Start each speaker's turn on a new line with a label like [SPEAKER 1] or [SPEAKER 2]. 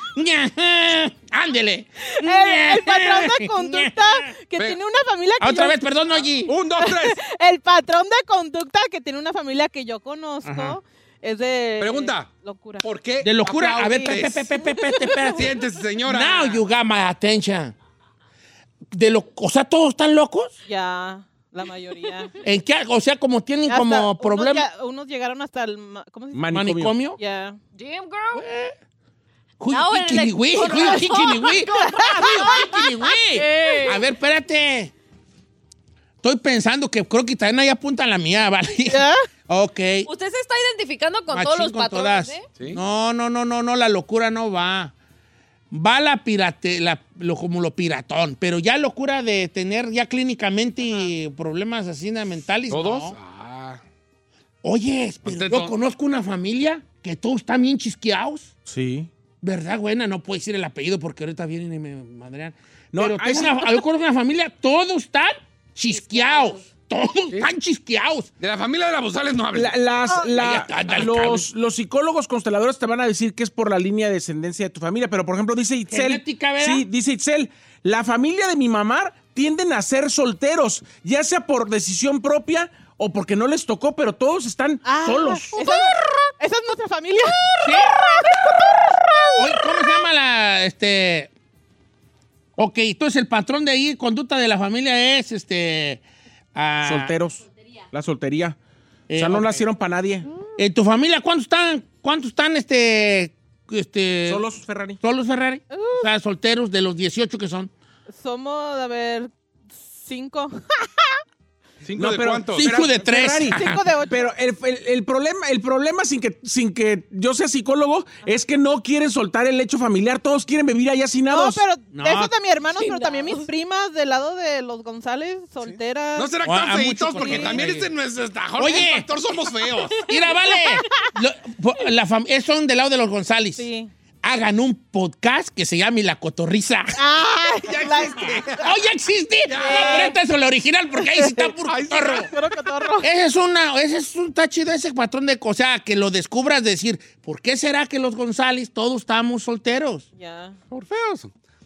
[SPEAKER 1] Ándele.
[SPEAKER 2] El, el patrón de conducta que
[SPEAKER 1] Ve-
[SPEAKER 2] tiene una familia que
[SPEAKER 1] Otra
[SPEAKER 2] yo-
[SPEAKER 1] vez, perdón, Oji.
[SPEAKER 3] Ah, ¡Un, dos, tres!
[SPEAKER 2] El patrón de conducta que tiene una familia que yo conozco
[SPEAKER 1] Ajá.
[SPEAKER 2] es de
[SPEAKER 3] Pregunta.
[SPEAKER 2] locura.
[SPEAKER 3] ¿Por qué?
[SPEAKER 1] De locura. A ver,
[SPEAKER 3] aplaudes?
[SPEAKER 1] pe- pe- pe- pe- pe- pe- espérate.
[SPEAKER 3] Siéntese, señora.
[SPEAKER 1] Now you got my attention. De lo, o sea, ¿todos están locos?
[SPEAKER 2] Ya, la mayoría.
[SPEAKER 1] ¿En qué? O sea, como tienen
[SPEAKER 2] Hasta
[SPEAKER 1] como
[SPEAKER 2] unos
[SPEAKER 1] problemas.
[SPEAKER 2] ya- Unos, llegaron hasta el ma- ¿cómo se dice?
[SPEAKER 1] ¿Manicomio?
[SPEAKER 2] Ya.
[SPEAKER 4] Damn, girl.
[SPEAKER 1] Who you
[SPEAKER 4] Now
[SPEAKER 1] thinking me
[SPEAKER 4] it's
[SPEAKER 1] we?
[SPEAKER 4] like-
[SPEAKER 1] Who you thinking me we? Who you thinking me we? A ver, espérate. Estoy pensando que creo que también ahí apunta la mía, ¿vale? Ok.
[SPEAKER 4] Usted se está identificando con
[SPEAKER 1] Machín
[SPEAKER 4] todos los
[SPEAKER 1] con
[SPEAKER 4] patrones,
[SPEAKER 1] todas.
[SPEAKER 4] ¿eh?
[SPEAKER 3] ¿Sí?
[SPEAKER 1] No, no, no, no, no, la locura no va. Va la pirate, la- lo, como lo piratón, pero ya locura de tener ya clínicamente problemas así na- mentales.
[SPEAKER 3] ¿Todos?
[SPEAKER 1] no.
[SPEAKER 3] Ah,
[SPEAKER 1] Oye, pero
[SPEAKER 3] Usted
[SPEAKER 1] yo
[SPEAKER 3] no.
[SPEAKER 1] conozco una familia que todos están bien chisqueados.
[SPEAKER 5] Sí.
[SPEAKER 1] ¿Verdad, buena? No puedo decir el apellido porque ahorita vienen y me madrean.
[SPEAKER 5] No,
[SPEAKER 1] pero
[SPEAKER 5] ahí
[SPEAKER 1] tengo una, yo conozco una familia, todos están chisqueados. Todos están chisqueados.
[SPEAKER 3] de la familia de la Bozales no habla.
[SPEAKER 5] La- las,
[SPEAKER 4] Ah.
[SPEAKER 5] la-
[SPEAKER 1] Ay, ya, ándale,
[SPEAKER 5] los, los psicólogos consteladores te van a decir que es por la línea de descendencia de tu familia, pero por ejemplo dice Itzel,
[SPEAKER 1] Genética, ¿verdad?
[SPEAKER 5] sí, dice Itzel, la familia de mi mamá tienden a ser solteros, ya sea por decisión propia o porque no les tocó, pero todos están
[SPEAKER 2] Ah,
[SPEAKER 5] solos.
[SPEAKER 2] Esa, esa es nuestra familia.
[SPEAKER 1] ¿Sí? Oye, ¿Cómo se llama la, este... Ok, entonces el patrón de ahí, conducta de la familia es, este... ah,
[SPEAKER 5] Solteros. La soltería.
[SPEAKER 1] Eh,
[SPEAKER 5] o sea, no
[SPEAKER 1] ok. Mm.
[SPEAKER 5] nacieron para nadie.
[SPEAKER 1] ¿En tu familia cuántos están, cuántos están, este... este
[SPEAKER 5] Solos, Ferrari.
[SPEAKER 1] Solos, Ferrari. O sea, solteros de los 18 que son.
[SPEAKER 2] Somos, a ver, cinco.
[SPEAKER 3] ¿Cinco
[SPEAKER 5] No,
[SPEAKER 3] de
[SPEAKER 5] pero-
[SPEAKER 3] cuántos?
[SPEAKER 5] sí,
[SPEAKER 1] Cinco
[SPEAKER 5] Ferrari,
[SPEAKER 1] de tres.
[SPEAKER 5] Ferrari.
[SPEAKER 2] Cinco de ocho.
[SPEAKER 5] Pero el, el- el problema, el problema sin que, sin que yo sea psicólogo es que no quieren soltar el hecho familiar. Todos quieren vivir allá
[SPEAKER 2] No,
[SPEAKER 5] hacinados.
[SPEAKER 2] pero
[SPEAKER 1] No.
[SPEAKER 2] eso de mis hermanos,
[SPEAKER 4] Sí,
[SPEAKER 2] pero también
[SPEAKER 4] no.
[SPEAKER 2] mis primas del lado de los González, solteras.
[SPEAKER 3] No serán
[SPEAKER 1] Ah,
[SPEAKER 3] tan
[SPEAKER 1] mucho
[SPEAKER 3] feitos porque
[SPEAKER 1] contenido,
[SPEAKER 3] también
[SPEAKER 1] oye.
[SPEAKER 3] este nuestro tajón.
[SPEAKER 1] Oye.
[SPEAKER 3] el factor somos feos.
[SPEAKER 1] Mira, vale. Lo- po- la fam- eh, son del lado de los González.
[SPEAKER 2] Sí.
[SPEAKER 1] Hagan un podcast que se llame La Cotorriza.
[SPEAKER 2] Ah, la-
[SPEAKER 1] ¡Oh, ya existe! No, pero esta es la original porque ahí sí está puro cotorro.
[SPEAKER 2] Puro cotorro.
[SPEAKER 1] Ese es, una, ese es un tachido, ese patrón de... co- O sea, que lo descubras, decir, ¿por qué será que los González todos estamos solteros?
[SPEAKER 2] Ya.
[SPEAKER 3] Por feos.